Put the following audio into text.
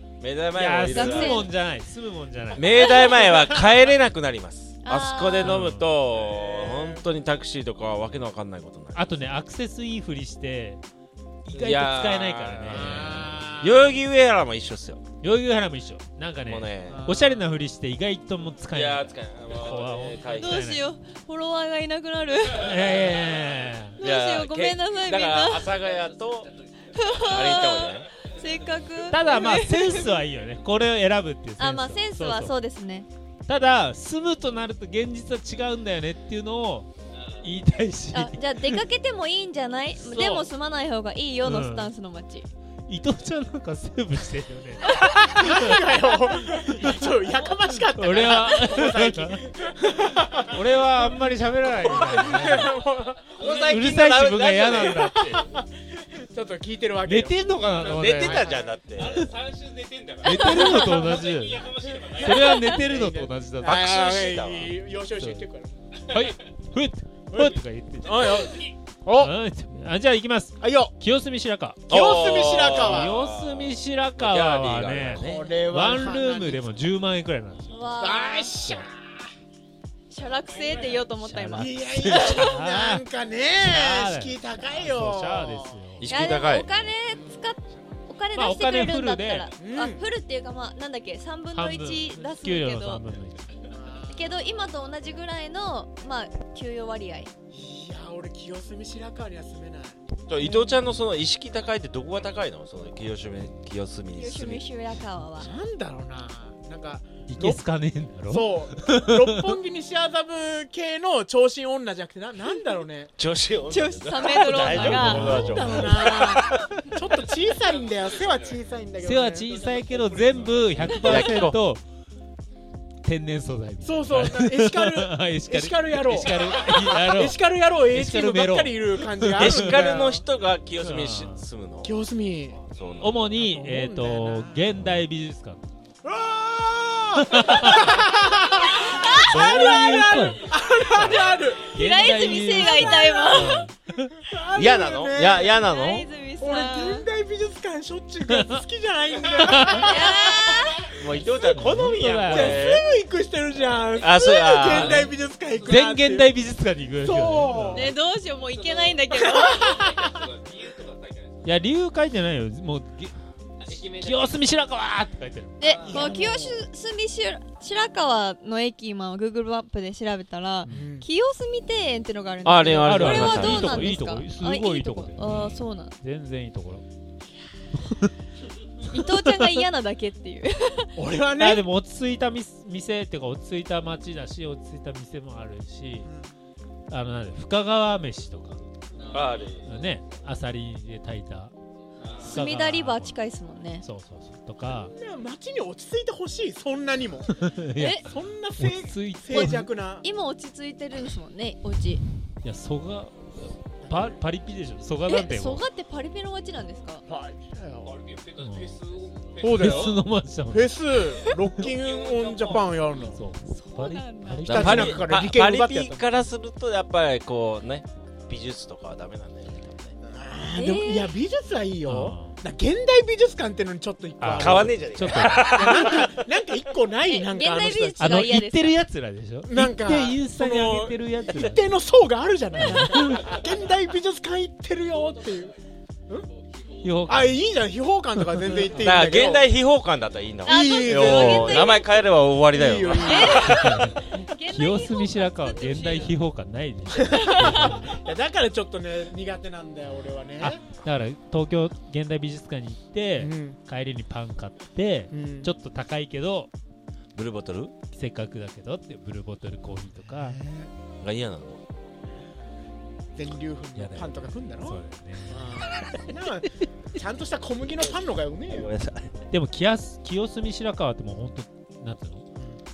明大い前やはいろい住ろむもんじゃない住むもんじゃない明大前は帰れなくなり ますあーあそこで飲むと本当にタクシーとかはわけのわかんないことになるあとねアクセスいいふりして意外と使いやーえないからね代々木上原も一緒っすよ代々木原も一緒なんかねもうねおしゃれなふりして意外ともう使えない使えない怖い会 どうしようフォロワーがいなくなるえどうしようごめんなさいみんだから阿な佐ヶ谷とあれ行ったもんねせっかくえただまあセンスはいいよねこれを選ぶっていうセンスはあまあセンスはうそうですねうただ住むとなると現実は違うんだよねっていうのを言いたいしあじゃあ出かけてもいいんじゃないそうでも住まない方がいいよのうんスタンスの街、伊藤ちゃんなんかセーブしてるよね そうやかましかった 俺は 俺はあんまり喋らないよねうるさい自分が嫌なんだってちょっと聞いてるわけ 寝よてんのかなと思った寝よてたじゃんだって三週寝てんだか寝てるのと同じだよねそれは寝てるのと同じだ爆は笑してたわあーいい要所要所言ってるからいふっふっとか言っておいおういんあじゃあ行きますおあいいよ清澄白河清澄白河清澄白河はねギャラリーがあるこれはワンルームでも10万円くらいなんですよわああっしゃ写楽性って言おうと思った今写いいやいやなんかねシャー敷居高いそようシャアですよ意識やでもお金高い使っお金出まあしてくれるんだったお、ら金フルであうんフルっていうかまあなんだっけ3分の半分1出す給料けの3ど分の1けど今と同じぐらいのまあ給与割合いや俺清澄白河には住めない伊藤ちゃんのその意識高いってどこが高いのその清澄清澄に清住澄み白河はなんだろうななんかいけすかねえんだろそう六本木西麻布系の長身女じゃなくてななんだろうね調子を調子3メートル女大が丈夫なんだろう なちょっと小さいんだよ背は小さいんだけど、背は小さいけど全部100%天然素材みたいなそうそうエシカ ルエシカルエシカル野郎エシカルやろうエシカル野郎エ A シチカームルばメっロかりいる感じがあるエんだよシカルの人が清澄にしうん住むの清澄そうなの主にだえっと思うんだとよな現代美術館うわああるあるあるあるある平泉成がいた今嫌なのいや嫌なの平泉さんい俺や現代美術館しょっちゅう行くやつ好きじゃない んだよもう伊藤ちゃん好みやん本当だこれすぐ行くしてるじゃんあそうすぐや現代美術館行く全なって現代美術館に行くんですそようねーねどうしようもういけないんだけどいや理由書いてないよもうげ清澄白河って書いてるでこの清澄白白河の駅今 Google マップで調べたら、ん清澄庭園ってのがあるんですあれあるこれあれれはあどうなんいですかいとこいいとこすごいいいとこだよああーそうなん全然いいところ伊藤ちゃんが嫌なだ けっていう俺はあでねも落ち着いたみす店っていうか落ち着いた街だし落ち着いた店もあるし、あのなんだ深川飯とかあれねあさりで炊いた隅田リバいー近いですもんねそうそうそうとか街に落ち着いてほしいそんなにも いやえそんな落静ち着いて静寂な今落ち着いてるんですもんねお家いや蘇我パパリピでしょ蘇我なんてえも蘇う我ってパリピの街なんですかそうだフよェスの街だもんフェスロッキンオンジャパンやるのそうそパうリなんだパリだパパリリピピからパリピからするとやっぱりこうね美術とかはダメなんだよねでもいや美術はいいよあだ現代美術館ってのにちょっと一個あある買わねえじゃねえちかょっとなんか一個ないえなんかあの人たち現代あのが言嫌ですってるやつらでしょなんか言ってインスタに上げてるやつ一ら定の層があるじゃない現代美術館行ってるよっていうよあいいじゃん秘宝館とか全然行っていいんだからだけど現代秘宝館だったらいいんだもんあいい確よかよに名前変えれば終わりだいいよよいいよ清澄白河現代秘宝館ないでしょいやだからちょっとね苦手なんだよ俺はねあだから東京現代美術館に行って、うん帰りにパン買って、うんちょっと高いけどブルーボトルせっかくだけどってブルーボトルコーヒーとか、が嫌なの全粒粉のパンとか食うんだそうろだよねうんなんかちゃんとした小麦のパンの方がうめえごよめんなさいでも清す清澄白河ってもうほんとなんていうの